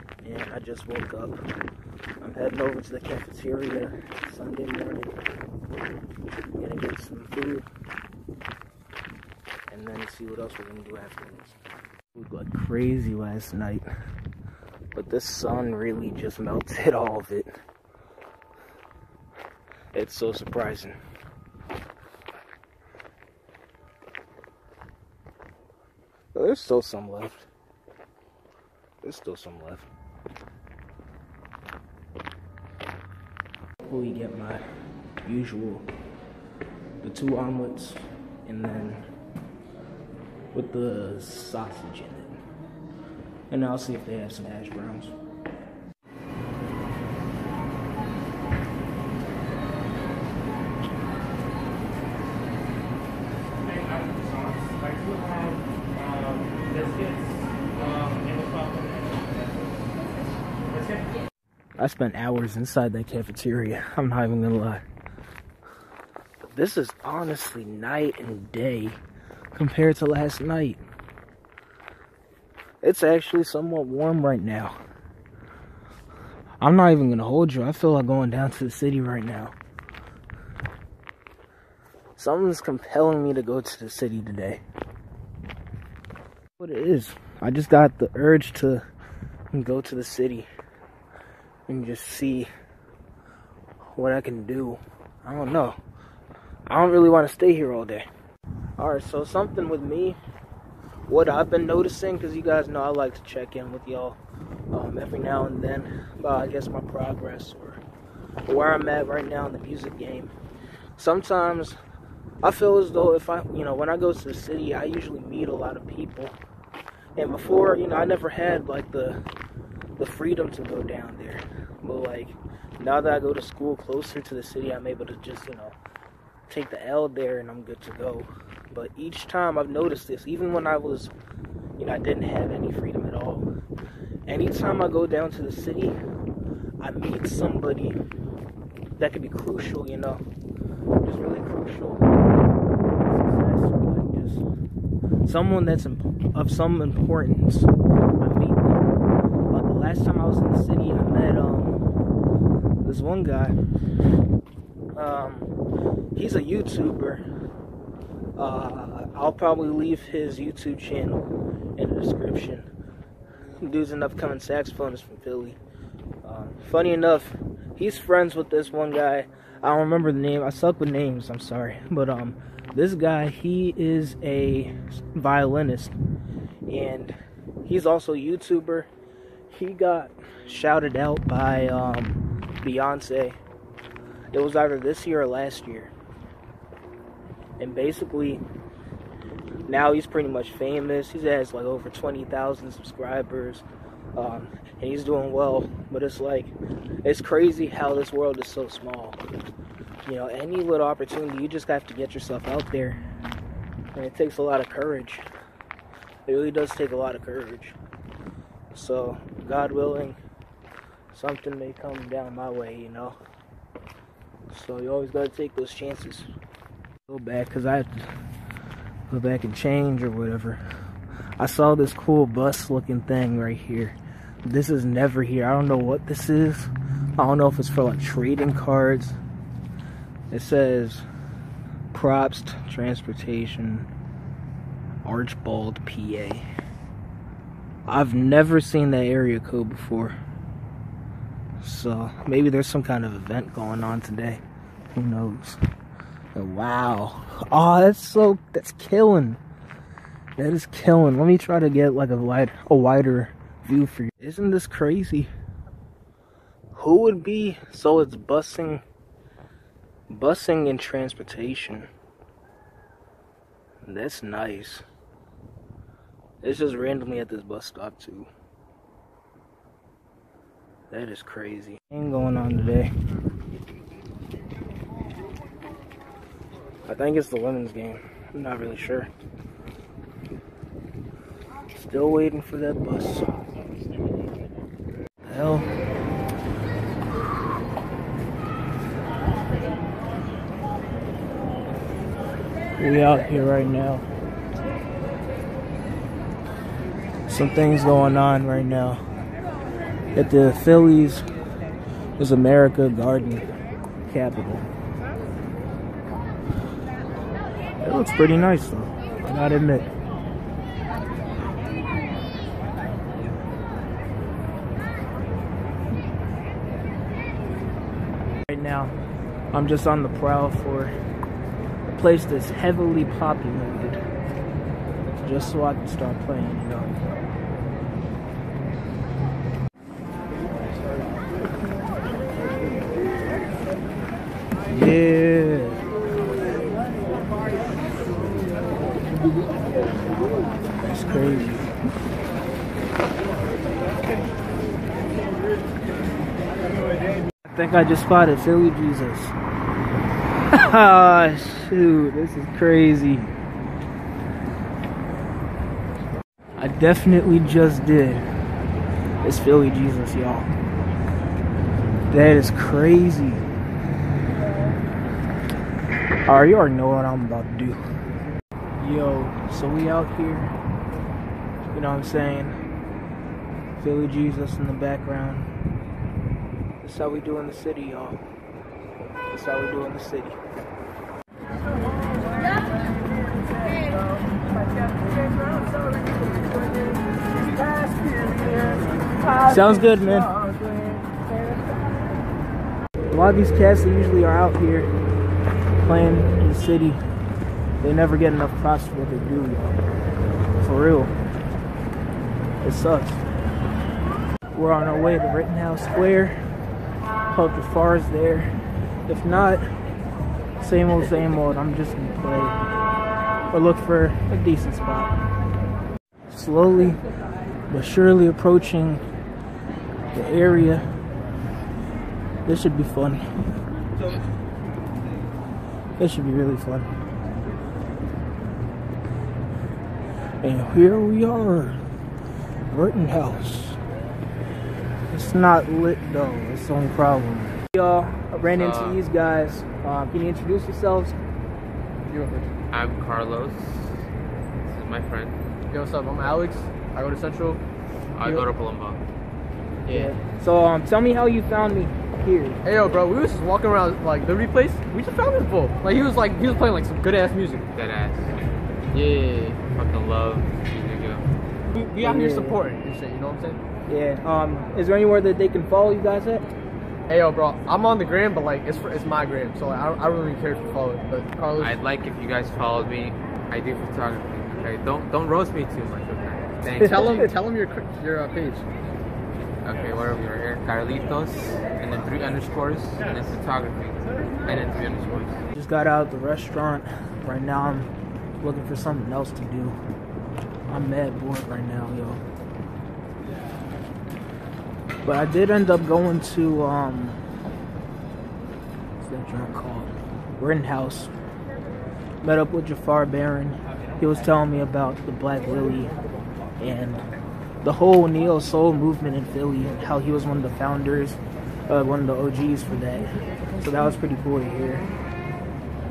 and I just woke up. I'm heading over to the cafeteria Sunday morning. I'm Gonna get some food, and then see what else we're gonna do afterwards. It like crazy last night, but this sun really just melted all of it. It's so surprising. There's still some left. There's still some left. We get my usual, the two omelets, and then with the sausage in it. And I'll see if they have some hash browns. I spent hours inside that cafeteria. I'm not even gonna lie. This is honestly night and day compared to last night. It's actually somewhat warm right now. I'm not even gonna hold you. I feel like going down to the city right now. Something's compelling me to go to the city today. What it is. I just got the urge to go to the city and just see what I can do. I don't know. I don't really want to stay here all day. Alright, so something with me, what I've been noticing, because you guys know I like to check in with y'all um, every now and then about, I guess, my progress or where I'm at right now in the music game. Sometimes I feel as though if I, you know, when I go to the city, I usually meet a lot of people. And before, you know, I never had like the the freedom to go down there. But like now that I go to school closer to the city, I'm able to just, you know, take the L there and I'm good to go. But each time I've noticed this, even when I was, you know, I didn't have any freedom at all. Anytime I go down to the city, I meet somebody that could be crucial, you know, just really crucial. Someone that's of some importance. I meet them. Like the last time I was in the city, I met um this one guy. Um, he's a YouTuber. Uh, I'll probably leave his YouTube channel in the description. Dude's an upcoming saxophonist from Philly. Um, funny enough, he's friends with this one guy. I don't remember the name. I suck with names. I'm sorry, but um, this guy he is a violinist, and he's also a YouTuber. He got shouted out by um, Beyonce. It was either this year or last year, and basically now he's pretty much famous. He has like over 20,000 subscribers. Um, and he's doing well. But it's like, it's crazy how this world is so small. You know, any little opportunity, you just have to get yourself out there. And it takes a lot of courage. It really does take a lot of courage. So, God willing, something may come down my way, you know. So, you always got to take those chances. Go back, because I have to go back and change or whatever. I saw this cool bus looking thing right here. This is never here. I don't know what this is. I don't know if it's for like trading cards. It says props transportation Archbald PA. I've never seen that area code before. So maybe there's some kind of event going on today. Who knows? Wow. Oh, that's so that's killing. That is killing. Let me try to get like a wide a wider view for you. Isn't this crazy? Who would be so it's busing busing and transportation. That's nice. It's just randomly at this bus stop too. That is crazy. Ain't going on today. I think it's the women's game. I'm not really sure. Still waiting for that bus. Hell. We out here right now. some things going on right now at the Phillies is America Garden Capital. It looks pretty nice though, I gotta admit. Right now, I'm just on the prowl for a place that's heavily populated just so I can start playing, you know. Yeah. That's crazy. I think I just spotted Philly Jesus. Ah, shoot, this is crazy. I definitely just did. It's Philly Jesus, y'all. That is crazy. Alright, you already know what I'm about to do. Yo, so we out here. You know what I'm saying? Philly Jesus in the background. That's how we do in the city, y'all. That's how we do in the city. Sounds good, man. A lot of these cats that usually are out here playing in the city, they never get enough props for what they do, y'all. For real. It sucks. We're on our way to Rittenhouse Square. Hope the far is there. If not, same old, same old. I'm just gonna play or look for a decent spot. Slowly but surely approaching the area. This should be fun. This should be really fun. And here we are, Rittenhouse. It's not lit though, it's the only problem. Y'all, I ran into Uh, these guys. Um, can you introduce yourselves? You. I'm Carlos. This is my friend. Yo, what's up? I'm Alex. I go to Central. I go to Palumbo. Yeah. So um, tell me how you found me here. Hey, yo, bro, we was just walking around like Liberty Place. We just found this bull. Like he was like he was playing like some good ass music. Dead ass. Yeah. Fucking love music, yo. We, we out here Yeah. supporting and shit. You know what I'm saying? Yeah. Um, is there anywhere that they can follow you guys at? Hey, yo, bro, I'm on the gram, but like it's for, it's my gram, so like, I, don't, I don't really care if you follow it. But Carlos, I'd like if you guys followed me. I do photography. Okay, don't don't roast me too much. Okay. Thanks. tell them tell them your your uh, page. Okay, where are we right here? Carlitos, and then three underscores, and then photography, and then three underscores. Just got out of the restaurant. Right now, I'm looking for something else to do. I'm mad bored right now, yo. But I did end up going to um, what's that joint called? Rittenhouse. Met up with Jafar Barron. He was telling me about the Black Lily and the whole neo soul movement in Philly and how he was one of the founders, uh, one of the OGs for that. So that was pretty cool to hear